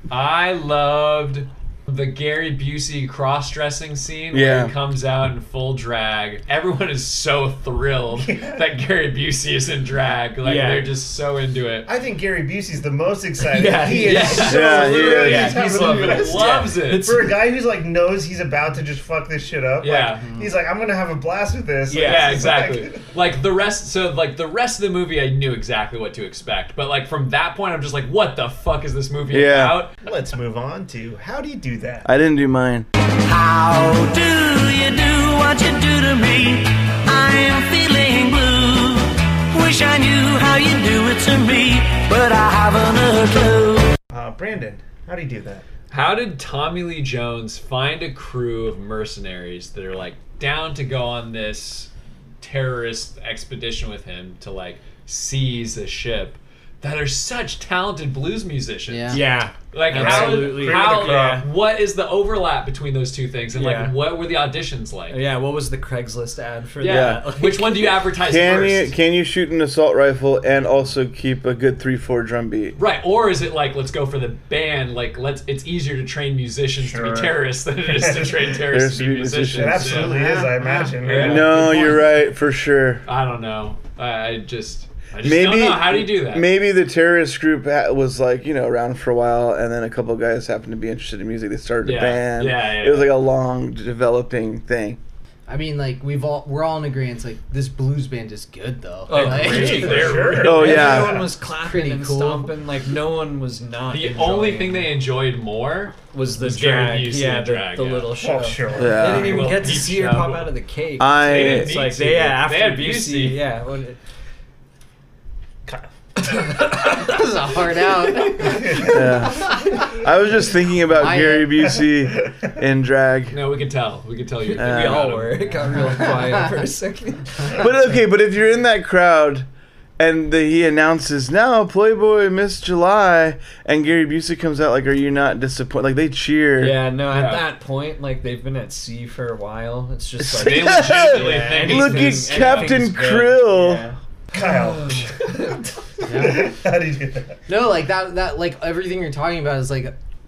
I loved the Gary Busey cross dressing scene where Yeah. he comes out in full drag. Everyone is so thrilled that Gary Busey is in drag. Like Yeah. they're just so into it. I think Gary Busey's the most excited. Yeah, he yeah. is so Yeah, he literally is. top He's of the loving it. list. Loves it. For a guy who's like knows he's about to just fuck this shit up. Yeah. like, he's like, I'm gonna have a blast with this. Like, Yeah, this is exactly. like- Like the rest, so like the rest of the movie, I knew exactly what to expect. But like from that point, I'm just like, what the fuck is this movie Yeah. about? Let's move on to how do you do that? I didn't do mine. How do you do what you do to me? I'm feeling blue. Wish I knew how you do it to me, but I haven't a clue. Uh, Brandon, how do you do that? How did Tommy Lee Jones find a crew of mercenaries that are like down to go on this terrorist expedition with him to like seize a ship that are such talented blues musicians? Yeah. Yeah. Like Absolutely. how, how Yeah. what is the overlap between those two things and Yeah. like what were the auditions like? Yeah, what was the Craigslist ad for Yeah. that? Like- Which one do you advertise Can first? you can you shoot an assault rifle and also keep a good three four drum beat? Right, or is it like let's go for the band? Like let's it's easier to train musicians to Sure. be terrorists than it is to train terrorists to be musicians. It absolutely is, I imagine. Yeah. No, you're right for sure. I don't know. I, I just I just don't know. How do you do that? Maybe the terrorist group ha- was like you know around for a while, and then a couple of guys happened to be interested in music. They started Yeah. a band. Yeah, yeah, it was yeah. like a long developing thing. I mean, like we've all we're all in agreement. Like this blues band is good though. Oh, like, great. Oh, yeah. Everyone was clapping Pretty and cool. stomping. Like no one was not. the enjoying only it. thing they enjoyed more was the Gary drag, Busey yeah, and the- drag, the yeah. Oh, little show. Oh, sure. They Yeah. didn't even Well, get to each see her show. pop out of the cake. I- They didn't it's need like to. yeah, They after had Busey, Busey. yeah. What, This is a hard out. Yeah. I was just thinking about I- Gary Busey in drag. No, we could tell. We could tell you. Uh, We all were. It got real quiet for a second. But okay, but if you're in that crowd and the, he announces now Playboy Miss July and Gary Busey comes out like are you not disappointed? Like they cheer. Yeah, no. At Yeah. that point, like they've been at sea for a while. It's just like They legitimately Yeah, think it's- Look at anything's- Captain anything's good. Krill. Yeah. Kyle. How do you do that? No, like that that like everything you're talking about is like